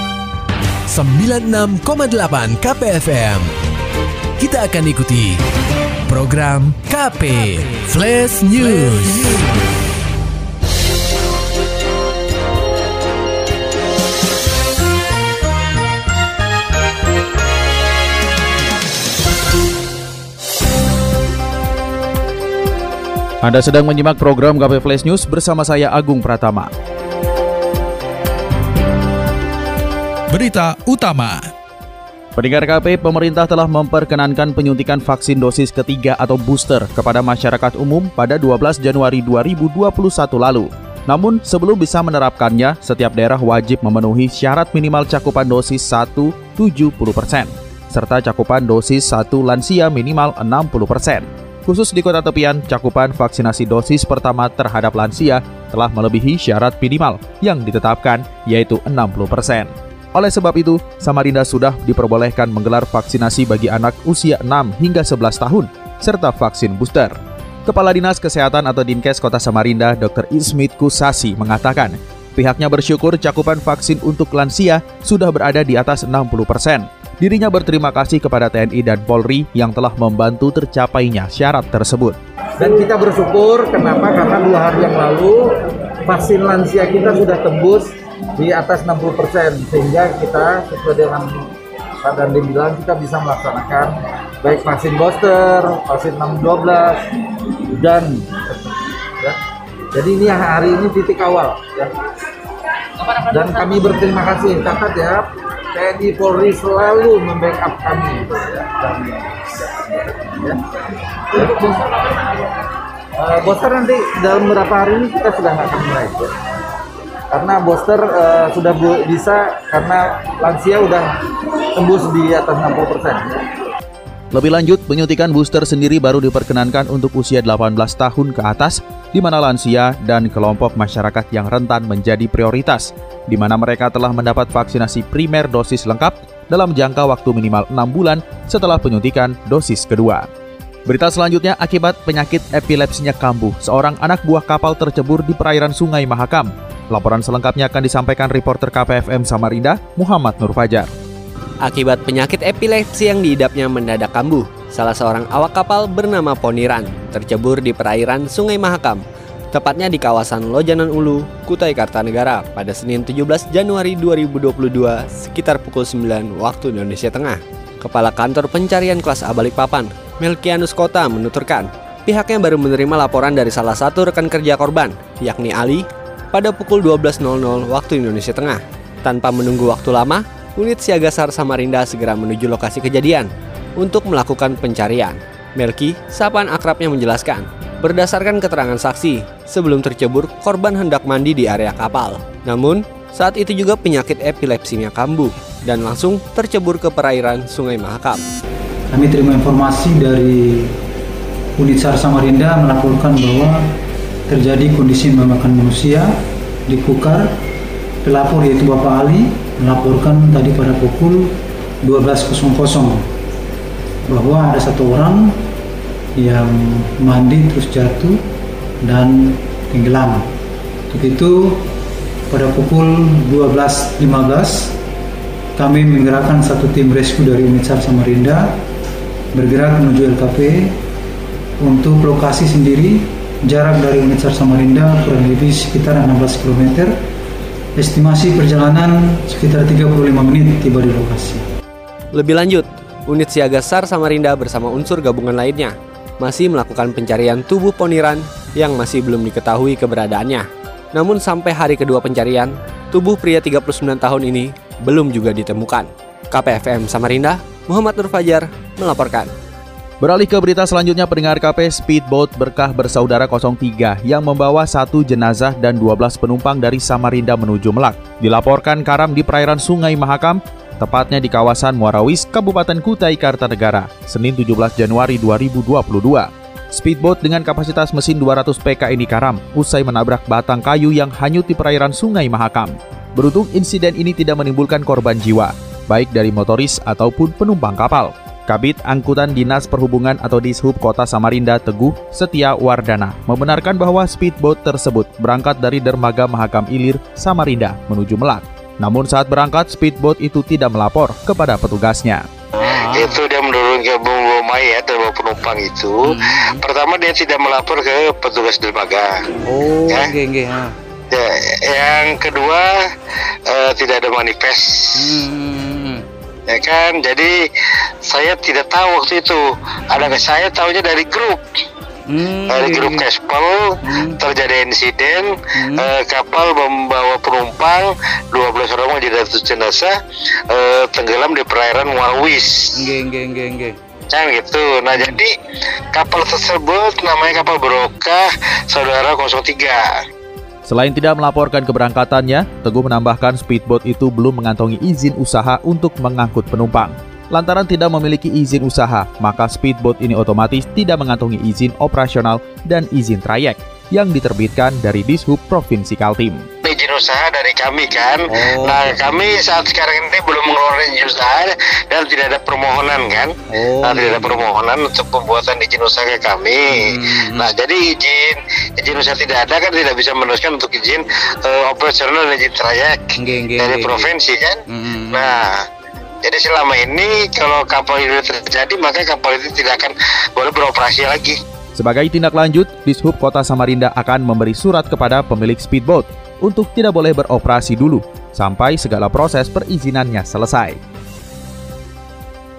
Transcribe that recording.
96,8 KPFM Kita akan ikuti program KP Flash News. Anda sedang menyimak program KP Flash News bersama saya Agung Pratama. Berita utama. Pendengar KP, pemerintah telah memperkenankan penyuntikan vaksin dosis ketiga atau booster kepada masyarakat umum pada 12 Januari 2021 lalu. Namun, sebelum bisa menerapkannya, setiap daerah wajib memenuhi syarat minimal cakupan dosis 1 70%, serta cakupan dosis 1 lansia minimal 60%. Khusus di kota tepian, cakupan vaksinasi dosis pertama terhadap lansia telah melebihi syarat minimal yang ditetapkan, yaitu 60%. Oleh sebab itu, Samarinda sudah diperbolehkan menggelar vaksinasi bagi anak usia 6 hingga 11 tahun, serta vaksin booster. Kepala Dinas Kesehatan atau Dinkes Kota Samarinda, Dr. Ismit Kusasi, mengatakan, pihaknya bersyukur cakupan vaksin untuk lansia sudah berada di atas 60 persen Dirinya berterima kasih kepada TNI dan Polri yang telah membantu tercapainya syarat tersebut. Dan kita bersyukur kenapa? Karena dua hari yang lalu vaksin lansia kita sudah tembus di atas 60% sehingga kita sesuai dengan Pak Dandi bilang kita bisa melaksanakan baik vaksin booster, vaksin 612 dan ya. Jadi ini hari ini titik awal ya. Dan kami berterima kasih catat ya TNI Polri selalu membackup kami. Uh, booster nanti dalam beberapa hari ini kita sudah akan mulai ya. Karena booster uh, sudah bisa karena lansia sudah tembus di atas 60 persen. Ya. Lebih lanjut, penyuntikan booster sendiri baru diperkenankan untuk usia 18 tahun ke atas, di mana lansia dan kelompok masyarakat yang rentan menjadi prioritas, di mana mereka telah mendapat vaksinasi primer dosis lengkap dalam jangka waktu minimal 6 bulan setelah penyuntikan dosis kedua. Berita selanjutnya akibat penyakit epilepsinya kambuh, seorang anak buah kapal tercebur di perairan Sungai Mahakam. Laporan selengkapnya akan disampaikan reporter KPFM Samarinda, Muhammad Nur Fajar. Akibat penyakit epilepsi yang diidapnya mendadak kambuh, salah seorang awak kapal bernama Poniran tercebur di perairan Sungai Mahakam, tepatnya di kawasan Lojanan Ulu, Kutai Kartanegara pada Senin 17 Januari 2022 sekitar pukul 9 waktu Indonesia Tengah. Kepala Kantor Pencarian Kelas A Balikpapan, Melkianus Kota menuturkan, pihaknya baru menerima laporan dari salah satu rekan kerja korban, yakni Ali, pada pukul 12.00 waktu Indonesia Tengah. Tanpa menunggu waktu lama, unit siaga SAR Samarinda segera menuju lokasi kejadian untuk melakukan pencarian. Melki, sapaan akrabnya menjelaskan, berdasarkan keterangan saksi, sebelum tercebur korban hendak mandi di area kapal. Namun, saat itu juga penyakit epilepsinya kambuh dan langsung tercebur ke perairan Sungai Mahakam. Kami terima informasi dari unit SAR Samarinda melaporkan bahwa terjadi kondisi memakan manusia di Kukar. Pelapor yaitu Bapak Ali melaporkan tadi pada pukul 12.00 bahwa ada satu orang yang mandi terus jatuh dan tenggelam. Untuk itu pada pukul 12.15 kami menggerakkan satu tim rescue dari unit SAR Samarinda bergerak menuju LKP untuk lokasi sendiri jarak dari unit SAR Samarinda kurang lebih sekitar 16 km Estimasi perjalanan sekitar 35 menit tiba di lokasi. Lebih lanjut, unit siaga SAR Samarinda bersama unsur gabungan lainnya masih melakukan pencarian tubuh Poniran yang masih belum diketahui keberadaannya. Namun sampai hari kedua pencarian, tubuh pria 39 tahun ini belum juga ditemukan. KPFM Samarinda, Muhammad Nur Fajar melaporkan. Beralih ke berita selanjutnya pendengar KP Speedboat Berkah Bersaudara 03 yang membawa satu jenazah dan 12 penumpang dari Samarinda menuju Melak. Dilaporkan karam di perairan Sungai Mahakam, tepatnya di kawasan Muarawis, Kabupaten Kutai Kartanegara, Senin 17 Januari 2022. Speedboat dengan kapasitas mesin 200 PK ini karam usai menabrak batang kayu yang hanyut di perairan Sungai Mahakam. Beruntung insiden ini tidak menimbulkan korban jiwa, baik dari motoris ataupun penumpang kapal. Kabit Angkutan Dinas Perhubungan atau Dishub Kota Samarinda Teguh Setia Wardana membenarkan bahwa speedboat tersebut berangkat dari dermaga Mahakam Ilir, Samarinda menuju Melat. Namun saat berangkat, speedboat itu tidak melapor kepada petugasnya. Itu dia menurun ke bumbu mayat dan bawa penumpang itu. Pertama dia tidak melapor ke petugas dermaga. Oh, Ya. nggih nggih. ha. Ya, yang kedua eh, tidak ada manifest. Hmm. Ya kan, jadi saya tidak tahu waktu itu. Ada saya tahunya dari grup. Hmm, dari nggih, grup. Kespel Hmm. terjadi insiden Hmm. eh, kapal membawa penumpang 12 orang menjadi ratus jenazah eh, tenggelam di perairan Muawis Nggih nggih nggih nggih. kan gitu nah jadi kapal tersebut namanya kapal Berokah Saudara 03 Selain tidak melaporkan keberangkatannya, Teguh menambahkan speedboat itu belum mengantongi izin usaha untuk mengangkut penumpang. Lantaran tidak memiliki izin usaha, maka speedboat ini otomatis tidak mengantongi izin operasional dan izin trayek yang diterbitkan dari Dishub Provinsi Kaltim. Izin usaha dari kami kan Oh. nah kami saat sekarang ini belum mengeluarkan izin usaha dan tidak ada permohonan kan Oh. Nah, tidak ada permohonan untuk pembuatan izin usaha ke kami. Hmm. Nah, jadi izin izin usaha tidak ada kan tidak bisa meneruskan untuk izin eh, operasional dan izin trayek Nggih nggih. dari nggih, provinsi kan. Hmm. Nah, jadi selama ini kalau kapal itu terjadi maka kapal itu tidak akan boleh beroperasi lagi. Sebagai tindak lanjut, Dishub Kota Samarinda akan memberi surat kepada pemilik speedboat untuk tidak boleh beroperasi dulu sampai segala proses perizinannya selesai.